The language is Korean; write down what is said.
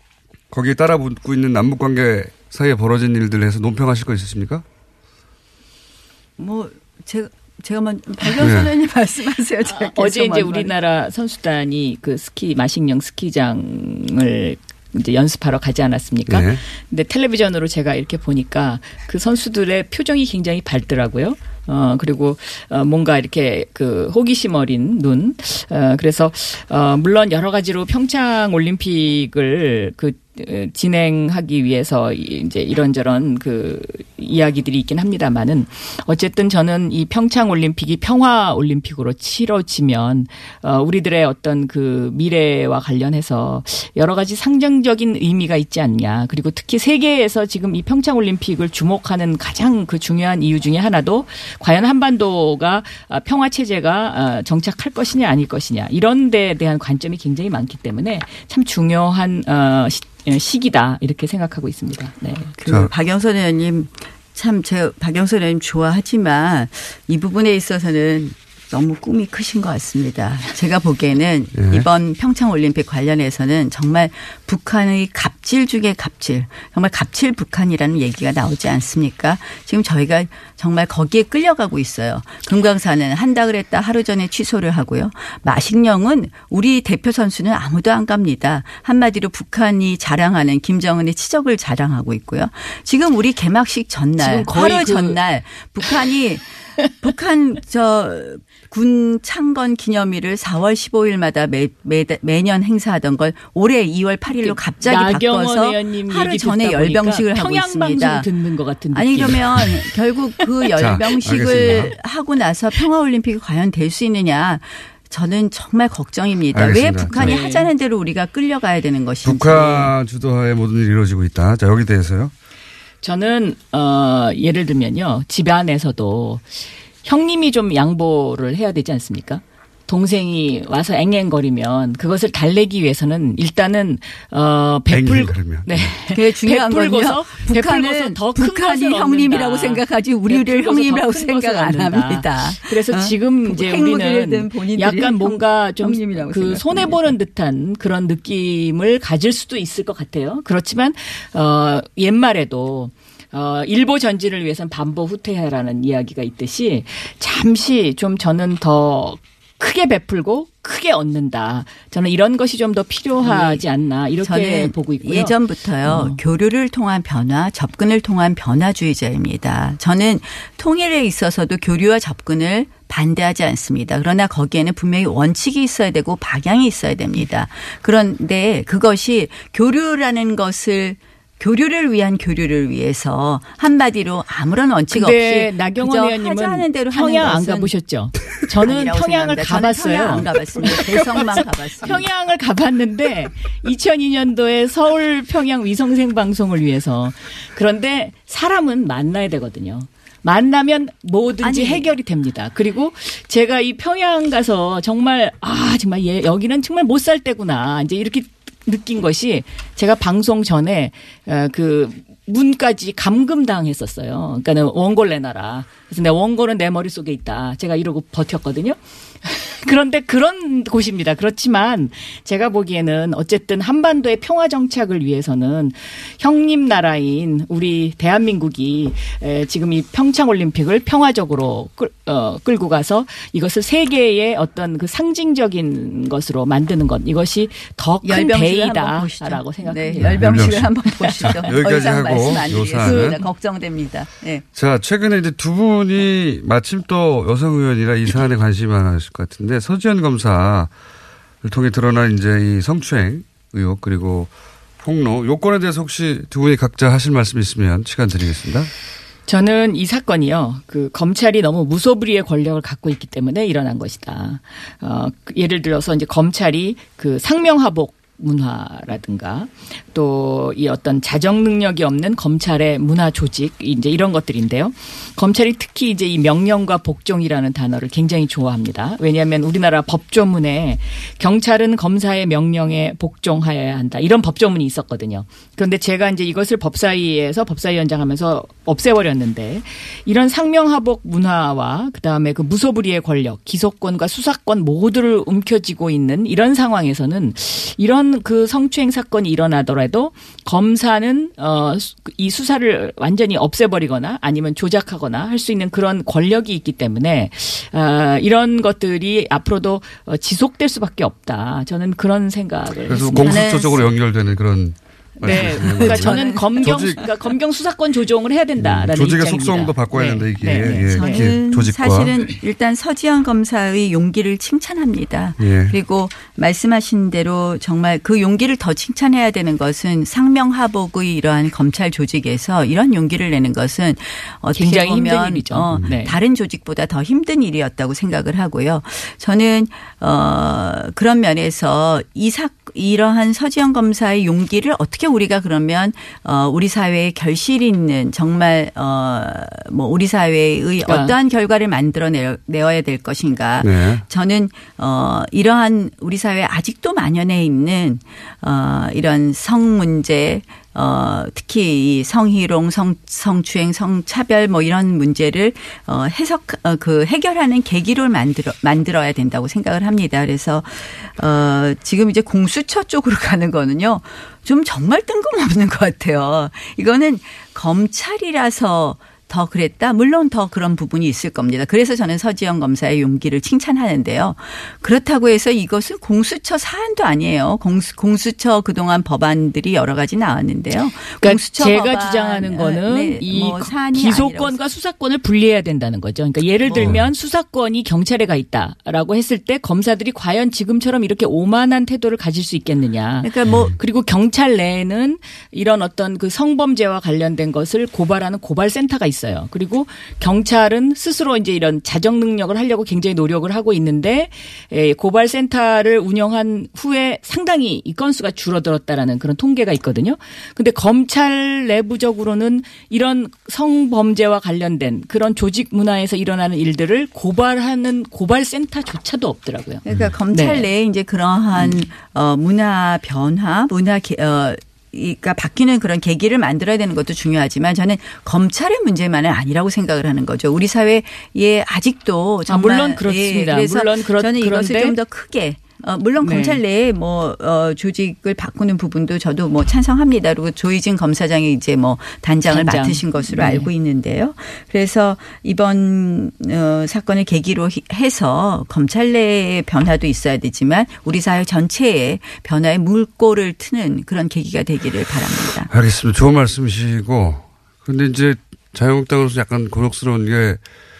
거기에 따라 붙고 있는 남북 관계 사이에 벌어진 일들 해서 논평하실 거 있으십니까? 뭐 제가 제가 먼저 박영선 네. 의원님 말씀하세요. 제가 계속 어제 이제 우리나라 선수단이 그 스키 마식령 스키장을 이제 연습하러 가지 않았습니까? 네. 근데 텔레비전으로 제가 이렇게 보니까 그 선수들의 표정이 굉장히 밝더라고요. 어, 그리고, 어, 뭔가 이렇게 그 호기심 어린 눈. 어, 그래서, 어, 물론 여러 가지로 평창 올림픽을 그, 어, 진행하기 위해서 이- 이제 이런저런 그 이야기들이 있긴 합니다만은 어쨌든 저는 이 평창 올림픽이 평화 올림픽으로 치러지면 어 우리들의 어떤 그 미래와 관련해서 여러 가지 상징적인 의미가 있지 않냐. 그리고 특히 세계에서 지금 이 평창 올림픽을 주목하는 가장 그 중요한 이유 중에 하나도 과연 한반도가 아, 평화 체제가 아, 정착할 것이냐 아닐 것이냐 이런 데에 대한 관점이 굉장히 많기 때문에 참 중요한 어 시- 시기다 이렇게 생각하고 있습니다. 네. 그 박영선 의원님 참 제가 박영선 의원님 좋아하지만 이 부분에 있어서는 너무 꿈이 크신 것 같습니다. 제가 보기에는 예. 이번 평창 올림픽 관련해서는 정말 북한의 갑질 중에 갑질, 정말 갑질 북한이라는 얘기가 나오지 않습니까? 지금 저희가 정말 거기에 끌려가고 있어요. 금강산은 한다 그랬다 하루 전에 취소를 하고요. 마식령은 우리 대표 선수는 아무도 안 갑니다. 한마디로 북한이 자랑하는 김정은의 치적을 자랑하고 있고요. 지금 우리 개막식 전날, 지금 거의 하루 그- 전날 북한이 북한 저 군 창건 기념일을 4월 15일마다 매, 매, 매년 행사하던 걸 올해 2월 8일로 갑자기 바꿔서 하루 전에 열병식을 하고 평양 있습니다. 듣는 것 같은 아니. 그러면 결국 그 자, 열병식을 알겠습니다. 하고 나서 평화올림픽이 과연 될 수 있느냐 저는 정말 걱정입니다. 왜 알겠습니다. 북한이 자. 하자는 대로 우리가 끌려가야 되는 것인지. 북한 주도하에 모든 일이 이루어지고 있다. 자, 여기 대해서요. 저는 어 예를 들면요 집안에서도 형님이 좀 양보를 해야 되지 않습니까? 동생이 와서 앵앵거리면 그것을 달래기 위해서는 일단은 어 베풀. 네 그게 중요한 베풀고서 건요. 베풀고서 북한은 더큰 북한이 형님이라고. 생각하지 우리를 베풀고서 형님이라고 생각 안. 합니다. 그래서 어? 지금 이제 우리는 약간 형- 뭔가 좀 그. 손해 보는 듯한 그런 느낌을 가질 수도 있을 것 같아요. 그렇지만 어 옛말에도 어, 일보 전진을 위해서는 반보 후퇴해라는 이야기가 있듯이 잠시 좀 저는 더 크게 베풀고 크게 얻는다. 저는 이런 것이 좀 더 필요하지 않나 이렇게 보고 있고요. 예전부터요 어. 교류를 통한 변화, 접근을 통한 변화주의자입니다. 저는 통일에 있어서도 교류와 접근을 반대하지 않습니다. 그러나 거기에는 분명히 원칙이 있어야 되고 방향이 있어야 됩니다. 그런데 그것이 교류라는 것을 교류를 위한 교류를 위해서 한마디로 아무런 원칙 없이 나경원 의원님은 하자는 대로 평양 하는 안 가보셨죠? 저는 평양을 가봤어요. 평양 안 가봤습니다. 대성만 가봤습니다. 평양을 가봤는데 2002년도에 서울 평양 위성생 방송을 위해서 그런데 사람은 만나야 되거든요. 만나면 뭐든지 아니. 해결이 됩니다. 그리고 제가 이 평양 가서 정말 아 정말 얘 여기는 정말 못 살 때구나 이제 이렇게 느낀 것이 제가 방송 전에 어, 그 문까지 감금당했었어요. 그러니까는 원고를 내놔라. 그래서 내 원고는 내 머릿속에 있다. 제가 이러고 버텼거든요. 그런데 그런 곳입니다. 그렇지만 제가 보기에는 어쨌든 한반도의 평화 정착을 위해서는 형님 나라인 우리 대한민국이 에, 지금 이 평창 올림픽을 평화적으로 끌, 어, 끌고 가서 이것을 세계의 어떤 그 상징적인 것으로 만드는 것 이것이 더 큰. 대의다라고 생각합니다. 네, 열병식을 한번 보시죠. 자, 여기까지 하고 말씀 안요 드리겠습니다. 사안은. 걱정됩니다. 네. 자, 최근에 이제 두 분이 마침 또 여성 의원이라 이 사안에 관심이 많으 실것 같은데 서지현 검사를 통해 드러난 이제 이 성추행 의혹 그리고 폭로 요건에 대해서 혹시 두 분이 각자 하실 말씀 있으면 시간 드리겠습니다. 저는 이 사건이요, 그 검찰이 너무 무소불위의 권력을 갖고 있기 때문에 일어난 것이다. 어, 그 예를 들어서 이제 검찰이 그 상명하복 문화라든가 또 이 어떤 자정 능력이 없는 검찰의 문화 조직 이제 이런 것들인데요. 검찰이 특히 이제 이 명령과 복종이라는 단어를 굉장히 좋아합니다. 왜냐하면 우리나라 법조문에 경찰은 검사의 명령에 복종하여야 한다 이런 법조문이 있었거든요. 그런데 제가 이제 이것을 법사위에서 법사위원장 하면서 없애버렸는데 이런 상명하복 문화와 그 다음에 그 무소불위의 권력, 기소권과 수사권 모두를 움켜쥐고 있는 이런 상황에서는 이런 그 성추행 사건이 일어나더라도 검사는 어 이 수사를 완전히 없애버리거나 아니면 조작하거나 할 수 있는 그런 권력이 있기 때문에 어, 이런 것들이 앞으로도 어, 지속될 수밖에 없다. 저는 그런 생각을 그래서 했습니다. 공수처적으로 연결되는 그런 네, 말씀이시네요. 그러니까 저는 검경 조직- 그러니까 검경 수사권 조정을 해야 된다라는 조직의 입장입니다. 속성도 바꿔야 네. 된다 이게 네, 네. 예, 저는 이게 조직과 사실은 일단 서지현 검사의 용기를 칭찬합니다. 예. 그리고 말씀하신 대로 정말 그 용기를 더 칭찬해야 되는 것은 상명하복의 이러한 검찰 조직에서 이런 용기를 내는 것은 어떻게 굉장히 힘든 보면 일이죠. 어, 네. 다른 조직보다 더 힘든 일이었다고 생각을 하고요. 저는 어 그런 면에서 이 사, 이러한 서지현 검사의 용기를 어떻게 우리가 그러면 어 우리 사회에 결실 있는 정말 어뭐 우리 사회의 그러니까. 어떠한 결과를 만들어 내어야 될 것인가. 네. 저는 어 이러한 우리 사회에 아직도 만연해 있는 어 이런 성 문제 어 특히 이 성희롱, 성 성추행, 성차별 뭐 이런 문제를 어 해석 어, 그 해결하는 계기를 만들어 만들어야 된다고 생각을 합니다. 그래서 어 지금 이제 공수처 쪽으로 가는 거는요. 좀 정말 뜬금없는 것 같아요. 이거는 검찰이라서 더 그랬다? 물론 더 그런 부분이 있을 겁니다. 그래서 저는 서지영 검사의 용기를 칭찬하는데요. 그렇다고 해서 이것은 공수처 사안도 아니에요. 공수, 공수처 그동안 법안들이 여러 가지 나왔는데요. 그러니까 공수처 제가 법안, 주장하는 거는 네, 이뭐 사안이 기소권과 수사권을 분리해야 된다는 거죠. 그러니까 예를 뭐. 들면 수사권이 경찰에 가 있다라고 했을 때 검사들이 과연 지금처럼 이렇게 오만한 태도를 가질 수 있겠느냐. 그러니까 뭐 그리고 경찰 내에는 이런 어떤 그 성범죄와 관련된 것을 고발하는 고발센터가 있어 요. 그리고 경찰은 스스로 이제 이런 자정 능력을 하려고 굉장히 노력을 하고 있는데 에, 고발 센터를 운영한 후에 상당히 이 건수가 줄어들었다라는 그런 통계가 있거든요. 근데 검찰 내부적으로는 이런 성범죄와 관련된 그런 조직 문화에서 일어나는 일들을 고발하는 고발 센터조차도 없더라고요. 그러니까 검찰 네. 내에 이제 그러한 어 문화 변화, 문화 개, 어 그러니까 바뀌는 그런 계기를 만들어야 되는 것도 중요하지만 저는 검찰의 문제만은 아니라고 생각을 하는 거죠. 우리 사회에 아직도 정말 물론 그렇습니다. 예, 그래서 물론 그렇- 저는 이것을 좀 더 크게 어, 물론 네. 검찰 내에 뭐, 어, 조직을 바꾸는 부분도 저도 뭐 찬성합니다. 그리고 조희진 검사장이 이제 뭐 단장을 단장. 맡으신 것으로 네. 알고 있는데요. 그래서 이번, 어, 사건을 계기로 히- 해서 검찰 내의 변화도 있어야 되지만 우리 사회 전체에 변화의 물꼬를 트는 그런 계기가 되기를 바랍니다. 알겠습니다. 좋은 말씀이시고 근데 이제 자유한국당으로서 약간 곤혹스러운 게